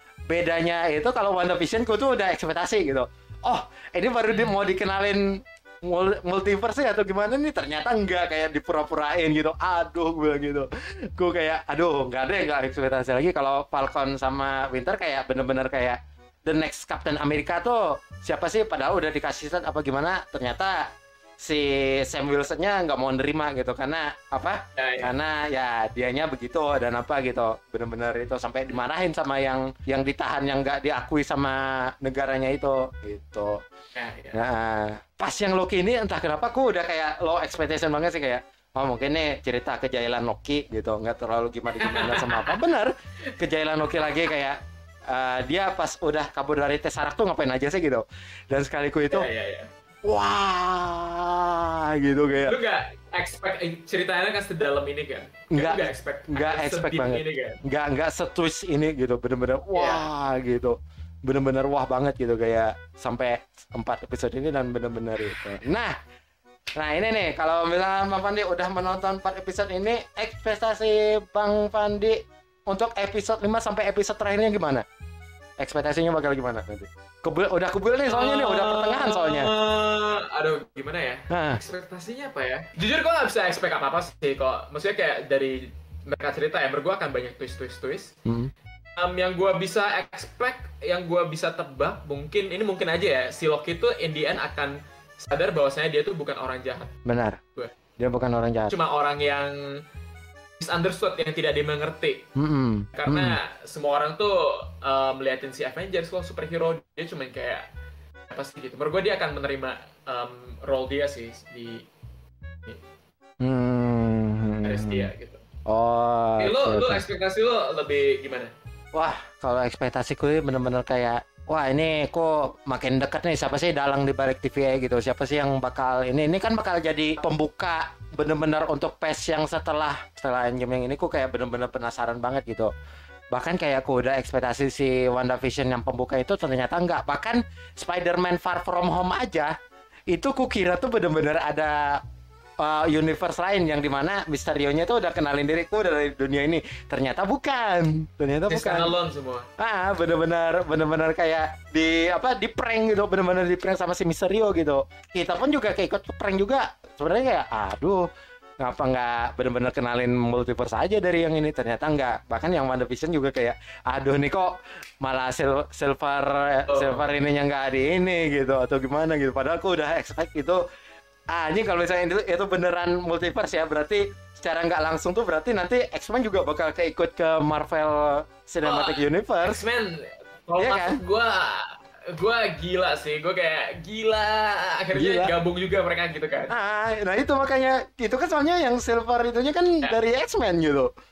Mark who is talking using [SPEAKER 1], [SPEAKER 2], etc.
[SPEAKER 1] bedanya itu kalau WandaVision ku tuh udah ekspektasi gitu. Oh, ini baru di, mau dikenalin multiverse ya atau gimana nih ternyata enggak kayak dipura-purain gitu aduh gue gitu gue kayak aduh nggak ada nggak ekspektasi lagi kalau Falcon sama Winter kayak bener-bener kayak the next Captain America tuh siapa sih? Padahal udah dikasih set apa gimana? Ternyata si Sam Wilsonnya nggak mau nerima gitu. Karena apa? Ya, ya. karena ya dianya begitu dan apa gitu. Bener-bener itu sampai dimarahin sama yang yang ditahan yang nggak diakui sama negaranya itu. Gitu. Ya, ya. nah pas yang Loki ini entah kenapa aku udah kayak low expectation banget sih kayak oh mungkin nih cerita kejailan Loki gitu. Nggak terlalu gimana gimana sama apa. Bener kejailan Loki lagi kayak uh, dia pas udah kabur dari Tesseract tuh ngapain aja sih gitu dan sekaliku itu yeah, yeah, yeah. wah gitu kayak
[SPEAKER 2] lu gak expect eh, ceritanya kan sedalam ini kan
[SPEAKER 1] nggak gak expect nggak expect banget ini kan? nggak nggak setwist ini gitu bener-bener iya. wah yeah. gitu bener-bener wah banget gitu kayak sampai empat episode ini dan bener-bener itu nah Nah ini nih kalau misalnya Bang Pandi udah menonton 4 episode ini ekspektasi Bang Pandi untuk episode 5 sampai episode terakhirnya gimana? Ekspektasinya bakal gimana nanti? Kebul, udah kebul nih soalnya nih, udah pertengahan soalnya.
[SPEAKER 2] Uh, aduh, gimana ya? Nah. Ekspektasinya apa ya? Jujur gue gak bisa expect apa-apa sih kok. Maksudnya kayak dari mereka cerita ya, gue akan banyak twist-twist-twist. Hmm. Um, yang gue bisa expect, yang gue bisa tebak, mungkin, ini mungkin aja ya, si Loki itu in the end akan sadar bahwasanya dia tuh bukan orang jahat.
[SPEAKER 1] Benar. Gue. Dia bukan orang jahat.
[SPEAKER 2] Cuma orang yang misunderstood yang tidak dimengerti mm -hmm. karena mm. semua orang tuh uh, melihatin si Avengers kalau superhero dia cuma kayak apa sih gitu menurut gue dia akan menerima um, role dia sih di, di hmm. dia gitu
[SPEAKER 1] oh
[SPEAKER 2] Jadi, lo lo ekspektasi lo lebih gimana
[SPEAKER 1] wah kalau ekspektasiku bener-bener kayak wah ini kok makin dekat nih. Siapa sih dalang di balik TVA gitu? Siapa sih yang bakal ini? Ini kan bakal jadi pembuka bener-bener untuk PES yang setelah setelah game yang ini. Kok kayak bener-bener penasaran banget gitu. Bahkan kayak aku udah ekspektasi si WandaVision yang pembuka itu ternyata enggak. Bahkan Spider-Man Far From Home aja itu kukira tuh bener-bener ada uh, universe lain yang di mana Misterionya tuh udah kenalin diriku dari dunia ini. Ternyata bukan. Ternyata
[SPEAKER 2] bukan. alone semua.
[SPEAKER 1] Ah bener-bener bener-bener kayak di apa di prank gitu. Bener-bener di prank sama si Misterio gitu. Kita pun juga kayak ikut prank juga. Sebenarnya kayak aduh ngapa nggak bener-bener kenalin multiverse aja dari yang ini? Ternyata nggak. Bahkan yang WandaVision juga kayak aduh nih kok malah sil silver oh. silver ininya nggak di ini gitu. Atau gimana gitu. Padahal aku udah expect itu ah ini kalau misalnya itu, itu beneran multiverse ya berarti secara nggak langsung tuh berarti nanti X-Men juga bakal keikut ke Marvel Cinematic oh, Universe.
[SPEAKER 2] X-Men kalau iya kan? gue gue gila sih gue kayak gila akhirnya gila. gabung juga mereka gitu kan
[SPEAKER 1] ah nah itu makanya itu kan soalnya yang silver itunya kan ya. dari X-Men gitu